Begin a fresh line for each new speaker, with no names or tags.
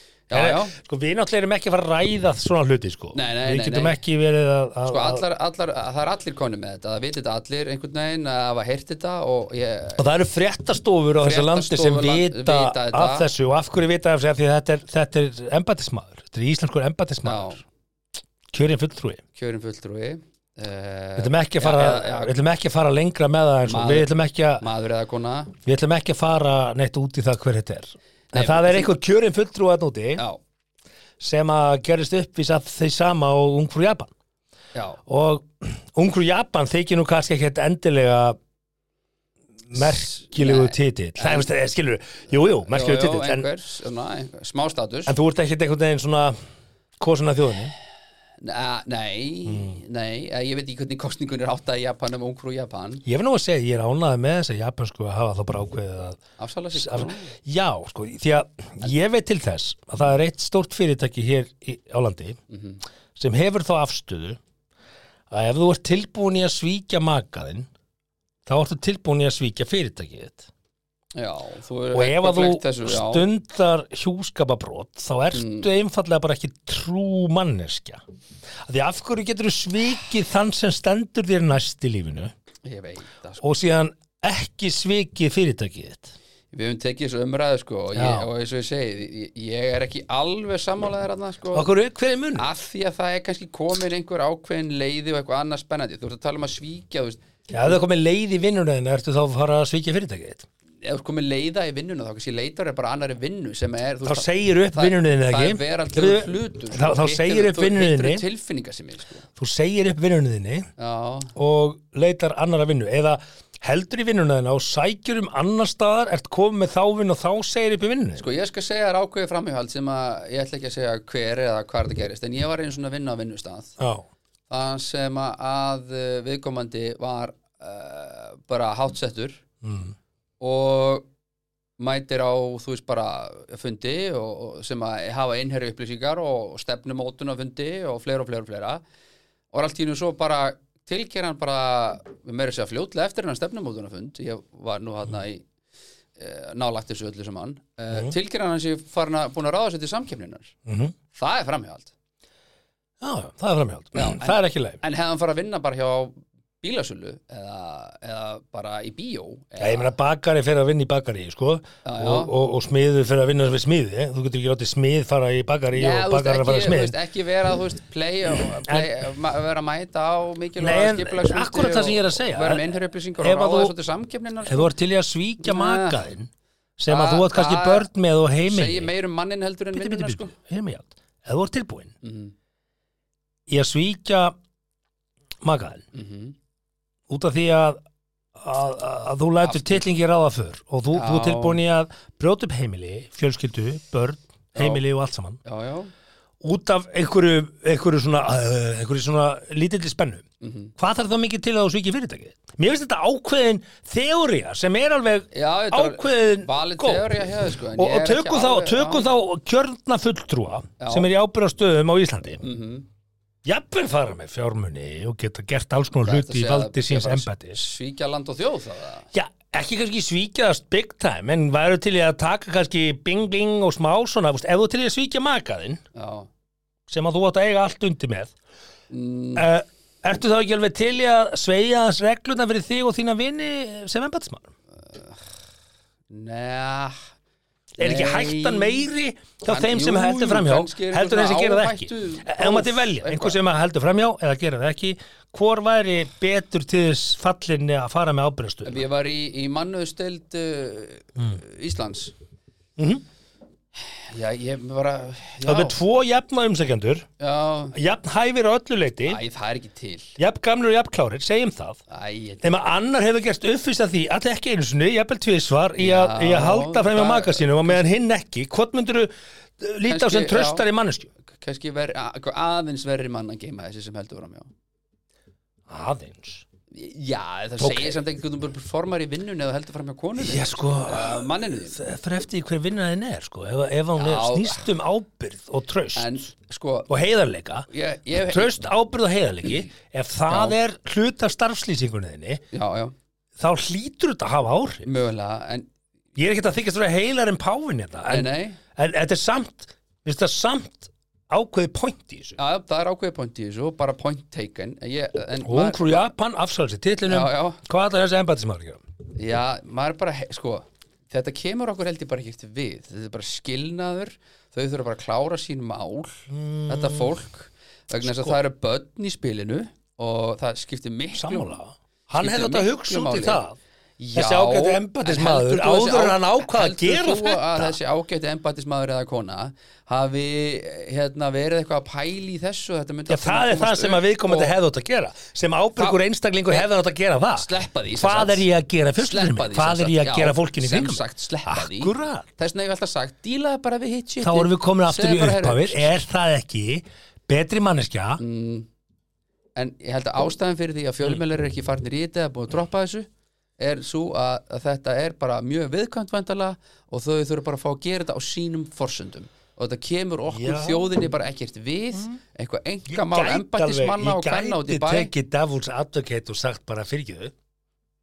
Já, já,
Sko, við náttúrulega erum ekki að fara að ræða svona hluti, sko.
Nei, nei,
við
nei,
getum
nei.
ekki verið að... að
sko allar, allar, það er allir konum með þetta, það viti þetta allir einhvern veginn að hafa heyrt þetta og ég,
Og það eru fréttastofur á þessu landi sem
Fréttastofur land-
vita,
vita þetta.
af þessu og af hverju vita af þessu af því að þetta er, þetta er embatismadur, þetta er íslenskur embatismadur,
já,
kjörinn fulltrúi.
kjörin fulltrúi uh,
Við ætlum ekki, að fara,
já, já.
við ætlum ekki að fara lengra með það eins og
Maður-
við ætlum ekki að
maður eða kona
Við ætlum ekki að fara neitt út í það hver þetta er. En
Nei,
það er
þú-
einhver kjörin fulltrú að núti
já,
sem að gerist uppvís að þeir sama og Ungrú Japan.
já,
Og Ungrú Japan þykir nú kannski ekkert endilega merkilegu
Nei.
titill. Það er, veist, eh, skilur, jú, jú, merkilegu
Jú, jú,
titill. En,
einhver, svona, einhver, smá status
en þú ert ekkert einhvern veginn svona kosin af þjóðinni.
Na, nei,
Hmm.
nei, eh, ég veit ekki hvernig kostningun er átt að Japan um ungrú Japan
Ég finn nú að segja, ég er ánæði með þess að japansku að hafa þá bara ákveðið að
afsala sig
Af-
krónu.
Já, sko, því að ég veit til þess að það er eitt stórt fyrirtæki hér í, á landi sem hefur þá afstöðu að ef þú ert tilbúin í að svíkja makaðinn þá ertu tilbúin í að svíkja fyrirtækið þitt
já, þú er
og ef að þú
þessu, já,
stundar hjúskapabrót þá ertu einfallega bara ekki trú manneskja Af því af hverju getur þú svikið þann sem stendur þér næst í lífinu
ég veit það, sko.
og síðan ekki svikið fyrirtækið þitt
við höfum tekið þessu umræðu sko, og,
Já.
ég, og eins og ég segi, ég, ég er ekki alveg sammálaðir þarna sko.
Okkur, hver er munur?
af því að það er kannski komin einhver ákveðin leiði og eitthvað annað spennandi þú ert að tala um að svíkja þú veist,
Já, ef það er komið leið í vinnunni þinni, ertu þá að fara að svíkja fyrirtækið þitt?
ef þú komið leiða í vinnuna þá kannski leitar er bara annari vinnu sem er þú
Þá
veist,
segir upp
það-
vinnunni þinni,
það
ekki?
er veraldlegur
Þú-
hlutur
þá- þá segir upp vinnunni þinni.
tilfinninga sem ég sko.
þú segir upp vinnunni þinni
já,
og leitar annara vinnu eða heldur í vinnuna þina og sækjur um annar staðar, ert komið með þá vinn og þá segir upp í vinnunni
sko ég skal segja þér ákveði framhjóhald sem að ég ætla ekki að segja hver eða hvað það gerist en ég var einu svona að vinna á vinnustað
Já,
þann sem að, að eh, viðkomandi var uh, bara hátsettur
mm.
og mætir á þú veist bara fundi og, og sem að hafa einherju upplýsingar og stefnumótun á fundi og fleira og fleira og fleira og er allt í nú svo bara tilkera hann bara við meira sér að fljótlega eftir hann stefnumótun á fund ég var nú hann í eh, nálægt þessu öllu sem hann uh, mm. tilkera hann sér farin að búin að ráða sér til samkefninar
Mhm.
það er framhjáld
já, já, það er framhjáld
Já, en-
Það er ekki leið
en hefði hann fara að vinna bara hjá bílasölu eða, eða bara í bíó
Já, ég meina bakari fyrir að vinna í bakari, sko
já.
Og, og, og smiður fyrir að vinna við smiði Þú getur ekki látið smið fara í bakari og
Já, þú veist,
bakari að fara í
ekki, þú
smið
veist, ekki vera, þú veist, play, play ma- vera að mæta á
Nei,
mikilvæg
en akkurat það sem ég er að segja.
vera með innherjupplýsingar
Ef
og
að
ráða
þú-
þessu til samkefninar
Ef þú ert til í að svíkja
Nei.
makaðinn sem að
Það-
þú átt kannski
það-
börn með og heimili
segir meir um mannin heldur en
Bíddu, bíddu,
vinnuna
bíddu,
sko.
heyrðu mig allt. Ef þú ert tilbúin
Mhm,
í að svíkja makaðinn
mhm.
út af því að, að, að, að þú lætur
Aftur.
tillingi ráða för og þú, þú
Já.
er tilbúin í að brjóta upp heimili, fjölskyldu, börn, heimili og allt saman
já, já
út af einhverju, einhverju svona, uh, einhverju svona lítilli spennu.
mhm.
Hvað þarf þá mikið til að þú svíkja fyrirtækið? Mér finnst þetta ákveðin þeória sem er alveg
já, þetta er
ákveðin
valid
góð.
teóri að hefða sko, en
og,
ég er
og
ekki
tökum, þá,
alveg-
tökum þá kjörna fulltrúa
Já.
sem er í ábyrðastöðum á Íslandi
Mhm.
jafnvel fara með fjármunni og geta gert alls konar
Þetta
hluti í
sé að-
valdi
sé
síns
bara
embattis
svíkja land og þjóð það það.
Já, ekki kannski svíkjaðast big time en væru til í að taka kannski bing bing og smá svona, þú veist, ef þú til í að svíkja makaðinn
já,
sem að þú átt að eiga allt undir með
Mm,
uh, ertu þá ekki alveg til í að sveigja þess regluna fyrir þig og þína vini sem embattismann?
neða
Er ekki hættan meiri hjá
Hann-
þeim sem
jú,
heldur
jú,
framhjá
kannski er
heldur þeim sem
einhver
gera það
svona
ekki
áhættu-
ef maður til velja,
eitthvað.
einhver sem heldur framhjá eða gera það ekki, hvor væri betur til þess fallinni að fara með ábyrðastu
Ef ég var í, í mannöðstild uh,
Mm.
Íslands Já, ég bara já,
Mhm. það er tvo jafna umsækjandur
já,
jafn hæfir á öllu leiti
Æ, það er ekki til
jafn gamlir og jafn klárir, segjum það
Æ, ég,
þeim að annar hefur gerst uppfyrst að því allir ekki einu sinni, jafnvel tvisvar í að,
Já,
í að halda fram með
það-
maka sínum og meðan hinn ekki, hvort myndur líta á sem
Kannski, já.
tröstar í mannesku
kannski ver, að, aðeins verri mann að geima þessi sem heldur fram, já
aðeins
Já, það
Ok.
segir samt ekki hvernig þú bara formar í vinnun eða heldur fram hjá konunni
Já sko,
uh, manninu þín
Það er eftir því hver vinnaðin er sko. ef, ef hann
Já.
snýst um ábyrð og tröst
En sko
og heiðarleika
ég, ég,
tröst, ábyrð og heiðarleiki ef það er hlut af starfslýsingunni þinni
Já, já,
þá hlýtur þetta að hafa áhrif
mögulega En,
ég er ekkert að þykjast vera heilar en páfin þetta en,
en nei,
en þetta er samt viðst það samt ákveði point í þessu
já, það er ákveðið point í þessu bara point taken en ég, en
og hún krú Japan afsvælsi titlinum
Já, já.
hvað allar þessi embattismæður gera
Já, maður er bara, he- sko þetta kemur okkur held ég bara ekkert við þetta er bara skilnaður, þau þurfa bara að klára sín mál,
Mm.
þetta fólk vegna
Sko-
þess að það eru börn í spilinu og það skiptir miklu
sammála hann
Skiptir
hefði þetta að hugsa
miklu
út í
máli.
það
Já,
þessi ágæti
en
embattismæður
heldur þú þessi
áður en
á-
hann ákvað að
heldur
gera
þú
þetta
að þessi ágæti embattismæður eða kona hafi hérna, verið eitthvað að pæli í þessu þetta myndi
Já, það
allt saman
er það
komast
sem að
upp
viðkomandi
og
hefði átt að gera sem ábyrgur einstaklingur hefði átt að gera það
Sleppa því, sem
Hvað
sagt.
er ég að gera fyrstundum
sleppa
minn?
því
Hvað
sem
er ég að
sagt.
gera
Já,
fólkinni
sem
fengum?
sagt, sleppa því
Akkurat.
þess vegna hef ég alltaf sagt, dílaði bara við hitt
Þá erum við komin aftur í
Segðu bara,
upphafið
heyrðu,
Er það ekki betri manneskja
Mm. en ég held að ástæðan fyrir því að fjölmjölar er ekki farnir í þetta eða búið að droppa þessu er svo að, að þetta er bara mjög viðkvæmt vandala og þau þurfa bara að fá að gera þetta á sínum forsöndum og þetta kemur okkur
Já. Mm.
þjóðinni bara ekkert við eitthvað
Ég
enga mál
gæti
embattismanna og
alveg-
kanna út í
Ég
bæ
gæti tekið Davul's Advocate og sagt bara fyrirgjöðu